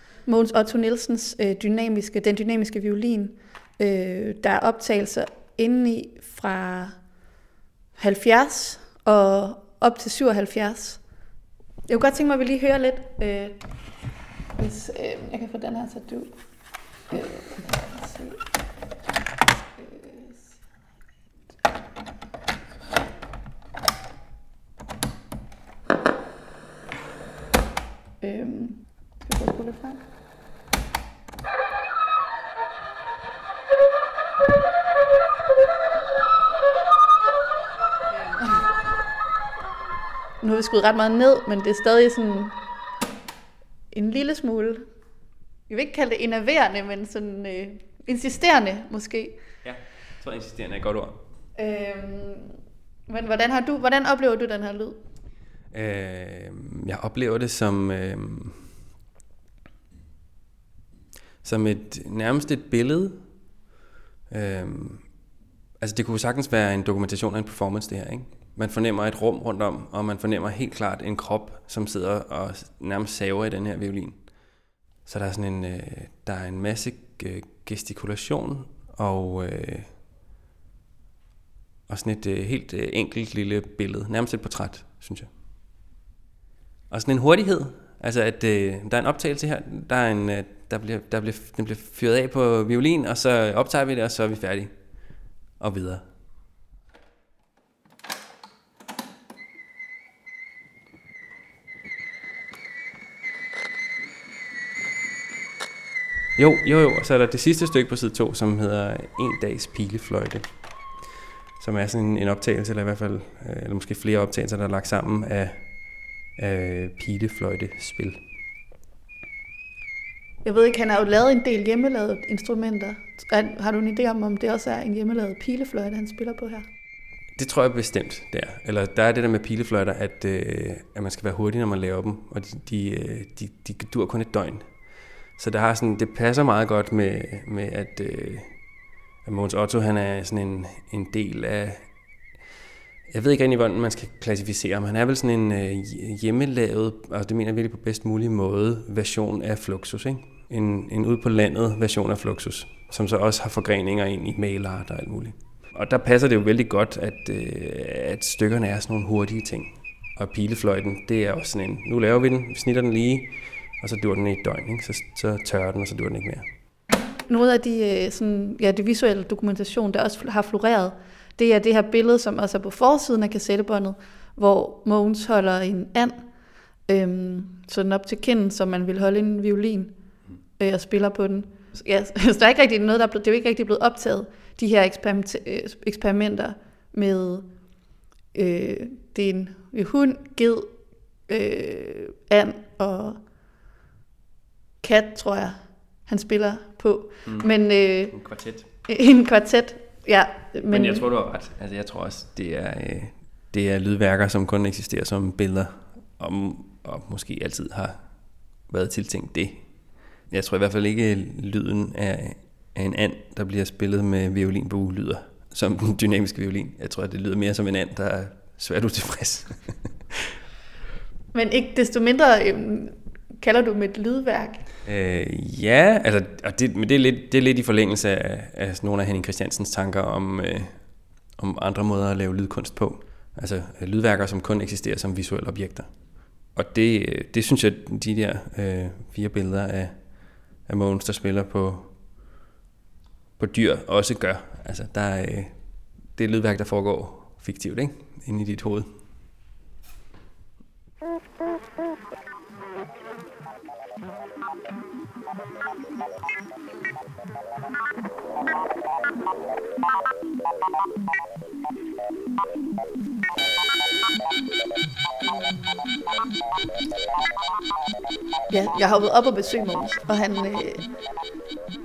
Mogens Otto Nielsens øh, dynamiske, den dynamiske violin. Øh, der er optagelser indeni fra 70 og op til 77. Jeg kunne godt tænke mig, at vi lige hører lidt, øh, hvis øh, jeg kan få den her sat ud. Øh, se. Øhm, skal vi prøve at frem? Nu har vi skruet ret meget ned, men det er stadig sådan en lille smule, jeg vil ikke kalde det enerverende, men sådan øh, insisterende måske. Ja, jeg tror, insisterende er et godt ord. Øhm, men hvordan, har du, hvordan oplever du den her lyd? Øh, jeg oplever det som, øh, som et nærmest et billede. Øh, altså det kunne sagtens være en dokumentation af en performance, det her. Ikke? Man fornemmer et rum rundt om, og man fornemmer helt klart en krop, som sidder og nærmest saver i den her violin. Så der er sådan en, øh, der er en masse øh, gestikulation og, øh, og sådan et øh, helt øh, enkelt lille billede, nærmest et portræt, synes jeg. Og sådan en hurtighed, altså at øh, der er en optagelse her, der, er en, øh, der, bliver, der bliver, den bliver fyret af på violin, og så optager vi det, og så er vi færdige. Og videre. Jo, jo, jo, og så er der det sidste stykke på side 2, som hedder En dags pilefløjte, som er sådan en optagelse, eller i hvert fald, øh, eller måske flere optagelser, der er lagt sammen af, af pilefløjtespil. Jeg ved ikke, han har jo lavet en del hjemmelavede instrumenter. Er- Har du en idé om, om det også er en hjemmelavet pilefløjte, han spiller på her? Det tror jeg bestemt, der. Eller der er det der med pilefløjter, at, øh, at man skal være hurtig, når man laver dem, og de, de, øh, de, de dur kun et døgn. Så der har sådan, det passer meget godt med, med at, øh, at Måns Otto han er sådan en, en del af... Jeg ved ikke rigtig, hvordan man skal klassificere ham. Han er vel sådan en øh, hjemmelavet, og det mener jeg virkelig på bedst mulig måde, version af Fluxus. Ikke? En, en ud på landet version af Fluxus, som så også har forgreninger ind i mailart og alt muligt. Og der passer det jo vældig godt, at, øh, at stykkerne er sådan nogle hurtige ting. Og pilefløjten, det er også sådan en, nu laver vi den, vi snitter den lige, og så dur den i et døgn, ikke? Så, så tørrer den, og så dur den ikke mere. Noget af de, øh, sådan, ja, det visuelle dokumentation, der også har floreret, det er det her billede, som også er på forsiden af kassettebåndet, hvor Mogens holder en and, øhm, sådan op til kinden, som man vil holde en violin øh, og spiller på den. Ja, så der er ikke rigtig noget, der er blevet, det er jo ikke rigtig blevet optaget, de her eksperiment, øh, eksperimenter med, øh, det er en hund, ged, øh, and og kat, tror jeg, han spiller på. Mm. Men, øh, En kvartet. en kvartet, ja. Men, Men jeg tror, du har ret. Altså, jeg tror også, det er, øh, det er lydværker, som kun eksisterer som billeder, og, og måske altid har været tiltænkt det. Jeg tror i hvert fald ikke, lyden af, af en and, der bliver spillet med violinbue, lyder som den dynamiske violin. Jeg tror, at det lyder mere som en and, der er svært utilfreds. men ikke desto mindre øh, kalder du dem et lydværk. Øh, ja, altså, og det, men det er, lidt, det er lidt i forlængelse af, af nogle af Henning Christiansens tanker om, øh, om andre måder at lave lydkunst på. Altså øh, lydværker, som kun eksisterer som visuelle objekter. Og det, øh, det synes jeg, de der øh, fire billeder af, af Måns, der spiller på, på dyr, også gør. Altså, der er, øh, det er lydværk, der foregår fiktivt, ikke? Inde i dit hoved. Ja, jeg har op og besøge Måns, og han, øh,